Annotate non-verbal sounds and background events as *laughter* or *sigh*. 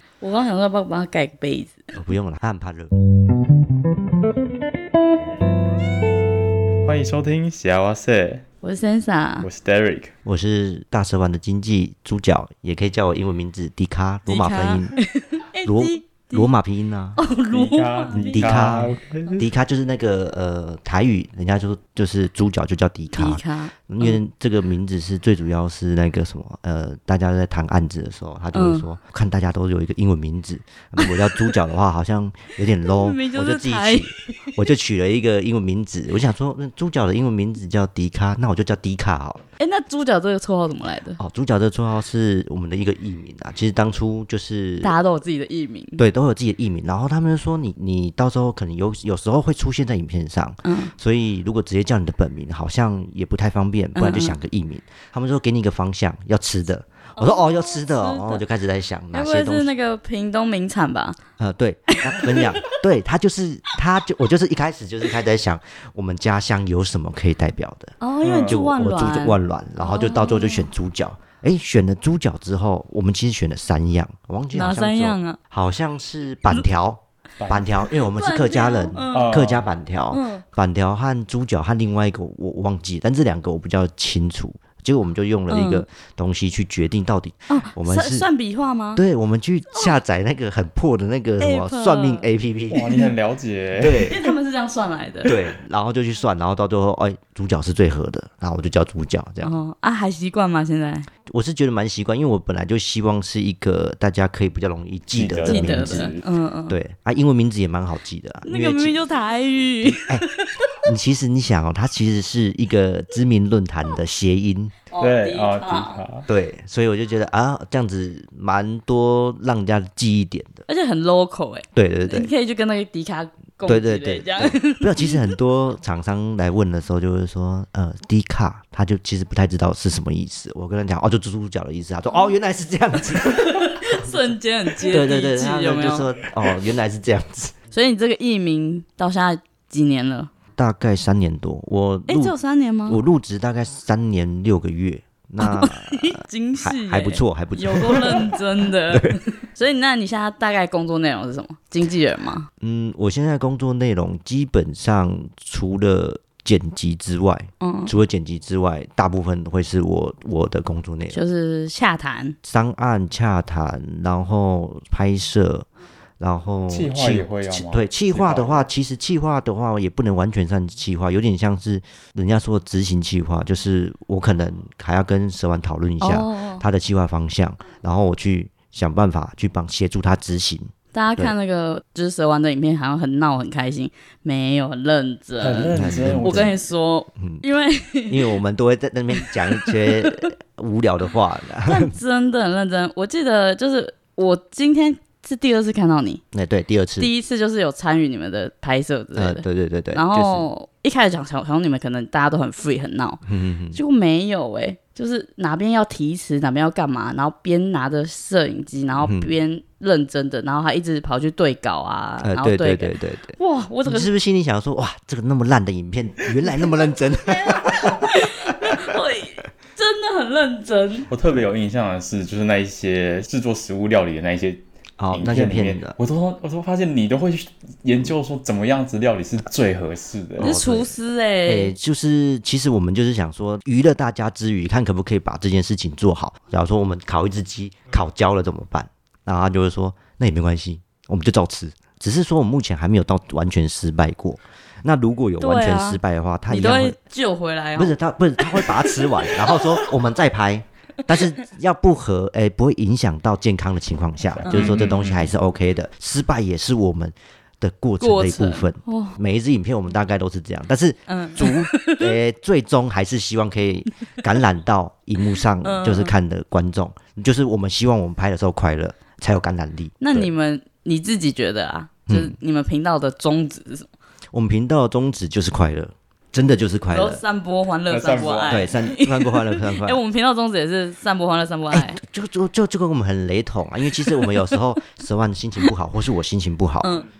我刚想说要不要帮他盖个被子，呃不用了，他很怕热。欢迎收听《喜哇塞》，啊我是 Sensa，我是 Derek。我是大蛇丸的经济主角，也可以叫我英文名字迪卡，罗马拼 *laughs* 音，哎罗迪罗马拼音啊。哦罗迪卡，迪卡迪卡就是那个呃台语，人家就就是主角就叫迪迪卡，卡，因为这个名字是最主要是那个什么呃，大家在谈案子的时候，他就嗯会说、看大家都有一个英文名字，如果叫主角的话好像有点 low， *laughs* 明明就我是就自己台语取，我就取了一个英文名字，我想说那主角的英文名字叫迪卡，那我就叫迪卡好了。哎、那猪脚这个绰号怎么来的？哦，主角这个绰号是我们的一个艺名啊。其实当初就是大家都有自己的艺名，对都有自己的艺名，然后他们就说你你到时候可能有有时候会出现在影片上，嗯，所以如果直接叫你的本名好像也不太方便，不然就嗯想个艺名。他们说给你一个方向，要吃的。我说哦，要吃的哦，吃的然后我就开始 *laughs* 在想该哪不些会东是西。那个屏东名产吧？呃，对，那跟你讲，对他就是他就我就是一开始就是开始在想我们家乡有什么可以代表的，哦，因为你就住我万嗯我峦，住万峦，然后就到最后就选猪脚。哎，选了猪脚之后，我们其实选了三样，我忘记好哪像三只有样啊？好像是板条，板板条，因为我们是客家人板，嗯客家板条，嗯板条和猪脚和另外一个我我忘记，但这两个我比较清楚。结果我们就用了一个嗯东西去决定到底，哦，我们算是算笔画吗？对，我们去下载那个很破的那个什么哦 App 算命 A P 哇， P，你很了解。对因为他们是这样算来的。对，然后就去算，然后到最后，哎，主角是最合的，然后我就叫主角这样。哦啊，还习惯吗？现在我是觉得蛮习惯，因为我本来就希望是一个大家可以比较容易记得的记记得名的字。，嗯嗯，对啊，英文名字也蛮好记的、啊，那因个为明明其就台语。你其实你想哦，它其实是一个知名论坛的谐音，对啊，迪哦卡，卡，对，所以我就觉得啊，这样子蛮多让人家记忆点的，而且很 local 哎、对对你对可以去跟那个迪卡共对之对类对，这样。对没有，其实很多厂商来问的时候，就会说，呃，低卡，他就其实不太知道是什么意思。我跟他讲，哦，就猪猪脚的意思，他说，哦，原来是这样子，瞬间很嗯接对地对对，气，他有们没就有？说，哦，原来是这样子。所以你这个艺名到现在几年了？大概三年多，我哎、入只有三年吗？我入职大概三年六个月，哦那惊喜、还还不，错，还不错有。够认真 *laughs* 的。所以那你现在大概工作内容是什么？经纪人吗？嗯，我现在工作内容基本上除了剪辑之外，嗯，除了剪辑之外，大部分会是我我的工作内容，就是洽谈。商案洽谈，然后拍摄，然后企划企也会要企吗对，企企划划的也话，其实企划的话也不能完全算企划，有点像是人家说的执行企划，就是我可能还要跟蛇丸讨论一下哦，他的企划方向，然后我去想办法去帮协助他执行。大家看那个就是蛇丸的影片，好像很闹很开心，没有很认真。嗯很很认认嗯真。我跟你说，因为 *laughs* 因为我们都会在那边讲一些无聊的话。 *laughs* 但真的很认真。我记得就是我今天是第二次看到你，那哎对，第二次，第一次就是有参与你们的拍摄之类呃，的。对对对对，然就是后、一开始讲想想说你们可能大家都很 free 很闹，嗯嗯结果没有哎、就是哪边要提词，哪边要干嘛，然后边拿着摄影机，然后边认真的，然后还一直跑去对稿啊，嗯，然呃，后对稿。对对对对。哇，我整 *laughs* 你个是不是心里想说，哇，这个那么烂的影片，原来那么认真？ *laughs* 我真的很认真，我特别有印象的是，就是那一些制作食物料理的那一些哦影，那些片里骗面的，我都我都发现你都会去研究说怎么样子料理是最合适的。哦嗯你是厨师哎、诶、就是其实我们就是想说，娱乐大家之余，看可不可以把这件事情做好。假如说我们烤一只鸡烤焦了怎么办？然后他就会说，那也没关系，我们就照吃。只是说我们目前还没有到完全失败过。那如果有对啊完全失败的话，他一你都样会会救回来不哦。是他，不是他会把它吃完，然后说我们再 *laughs* 拍，但是要不合，哎、不会影响到健康的情况下，嗯就是说这东西还是 OK 的，失败也是我们的过程的一部分。哦，每一支影片我们大概都是这样，但 *laughs* 是嗯，主，呃、最终还是希望可以感染到荧幕上嗯就是看的观众，就是我们希望我们拍的时候快乐，才有感染力。那对嗯你们你自己觉得啊，就是你们频道的宗旨是什么？我们频道的宗旨就是快乐，真的就是快然后乐。散播欢乐，呃散散播播爱。对，三三不快乐，三不快乐。哎，我们频道宗旨也是散播欢乐，散播哎爱。，就 *laughs* 就就就跟我们很雷同啊，因为其实我们有时候十万心情不好，或是我心情不好，嗯